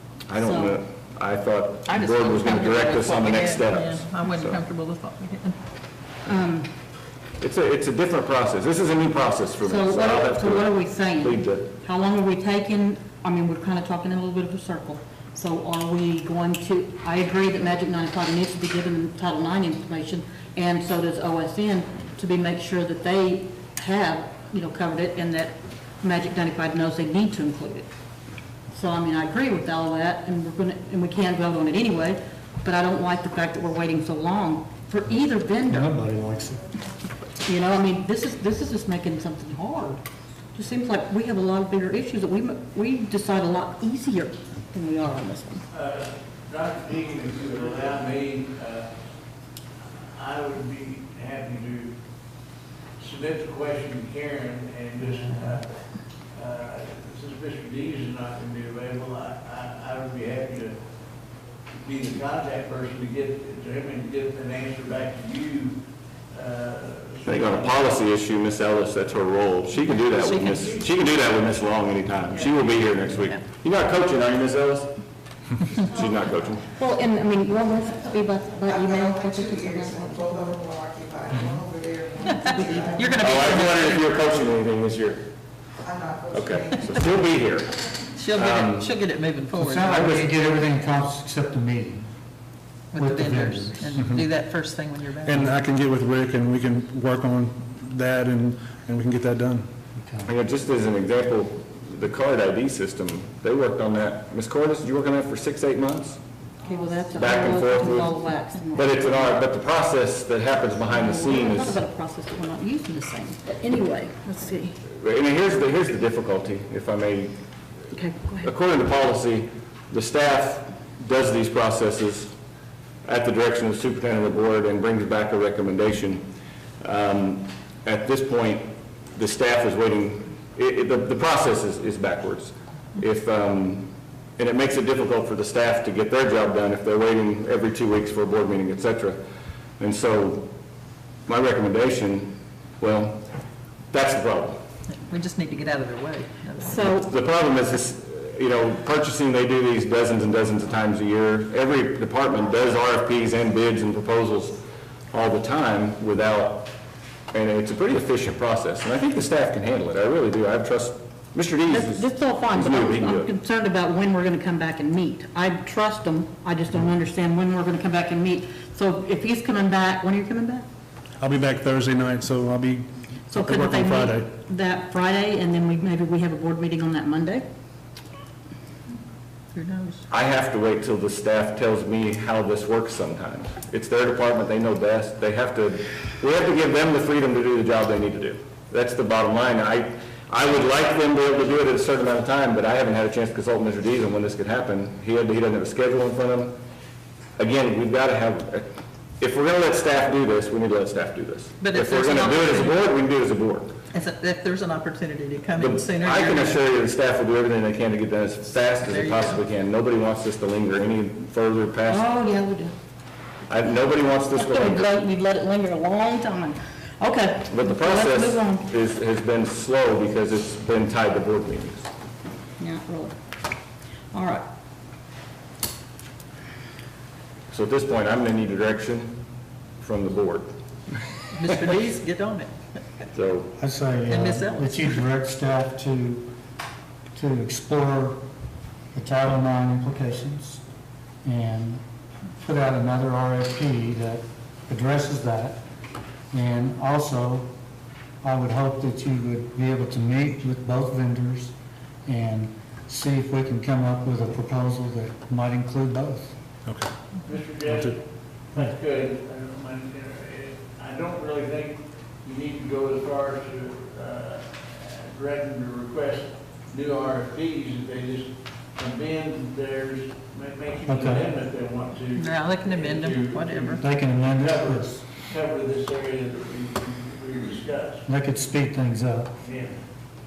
I don't So- know, I thought I the just board wasn't was going to comfortable direct with us what on the we next did. steps. Yeah, I wasn't So, comfortable with what we did. It's a, it's a different process, this is a new process for me, So so what I'll are, have so what are to we saying? lead the, How long are we taking? I mean, we're kind of talking in a little bit of a circle. So are we going to, I agree that Magic 95 needs to be given Title IX information, and so does OSN, to be, make sure that they have, you know, covered it, and that Magic 95 knows they need to include it. So, I mean, I agree with all that, and we're gonna, and we can vote on it anyway, but I don't like the fact that we're waiting so long for either vendor. Nobody likes it. You know, I mean, this is, this is just making something hard. Just seems like we have a lot of bigger issues that we, mu- we decide a lot easier than we are on this one. Uh, Dr. Deegan, if you would allow me, uh, I would be happy to submit the question to Karen and just, uh, uh, since Mr. Dees is not going to be available, I- I I would be happy to be the contact person to get, to him and get an answer back to you. uh, I think on a policy issue, Miss Ellis, that's her role, she can do that with Miss. she can do that with Miss Long anytime, she will be here next week. You're not coaching, are you, Miss Ellis? She's not coaching. Well, and, I mean, you want to be by, by email? I've got two ears, and both of them are occupied, one over there. and one over there. You're going Oh, I was to wondering if you were coaching anything this year. I'm not supposed to Okay, be. so she'll be here. be, she'll get it, she'll get it moving It forward sounds like we can get everything accomplished except the meeting. with the vendors. And do that first thing when you're back. And I can get with Rick and we can work on that and, and we can get that done. I mean, just as an example, the card ID system, they worked on that. Ms. Cordis, did you work on that for six, eight months? Okay, well, that's. a Back and whole forth with- ball of wax. But it's an art, but the process that happens behind the We're scenes not is, about a process that we're not using the same, but anyway, let's see. I mean, here's the, here's the difficulty, if I may. Okay, go ahead. According to policy, the staff does these processes at the direction of the superintendent of the board and brings back a recommendation. Um, At this point, the staff is waiting, it, it, the, the process is, is backwards. If, um, and it makes it difficult for the staff to get their job done if they're waiting every two weeks for a board meeting, et cetera. And so, my recommendation, well, that's the problem. We just need to get out of their way. That's- So, The problem is this, you know, purchasing, they do these dozens and dozens of times a year. Every department does RFPs and bids and proposals all the time without, and it's a pretty efficient process. And I think the staff can handle it. I really do. I trust, Mr. Dees that's, is. that's all fine, is but new. He I'm can do I'm it. concerned about when we're going to come back and meet. I trust them, I just don't understand when we're going to come back and meet. So if he's coming back, when are you coming back? I'll be back Thursday night, so I'll be, So I'll be couldn't working they on Friday. meet that Friday, and then we, maybe we have a board meeting on that Monday? Who knows? I have to wait till the staff tells me how this works sometimes. It's their department, they know best, they have to, we have to give them the freedom to do the job they need to do. That's the bottom line. I, I would like them to be able to do it at a certain amount of time, but I haven't had a chance to consult Mr. Dees on when this could happen. He had, he doesn't have a schedule in front of him. Again, we've got to have, if we're going to let staff do this, we need to let staff do this. But if we're there's an going to do it as a board, we can do it as a board. If if there's an opportunity to come in But sooner. I can you're- assure you, the staff will do everything they can to get that as fast as There they you go. possibly can. Nobody wants this to linger any further past Oh, yeah, we do. I, nobody wants this We've to let, we've let it linger a long time. Okay. but the So let's process move on. is, has been slow because it's been tied to board meetings. Yeah, really. All right. So at this point, I'm gonna need direction from the board, Mr. Dees, get on it. so. I say, And Miss uh, Ellis. that you direct staff to, to explore the Title IX implications and put out another RFP that addresses that. And also, I would hope that you would be able to meet with both vendors and see if we can come up with a proposal that might include both. Okay. Mr. Judge, that's good. I don't mind, uh, I don't really think you need to go as far as to uh, threaten to request new RFPs. If They just amend theirs, ma- make an Okay. amendment they want to. No, they can amend them, whatever. They can amend it, Cover, but cover this area that we, we discussed. they could speed things up. Yeah.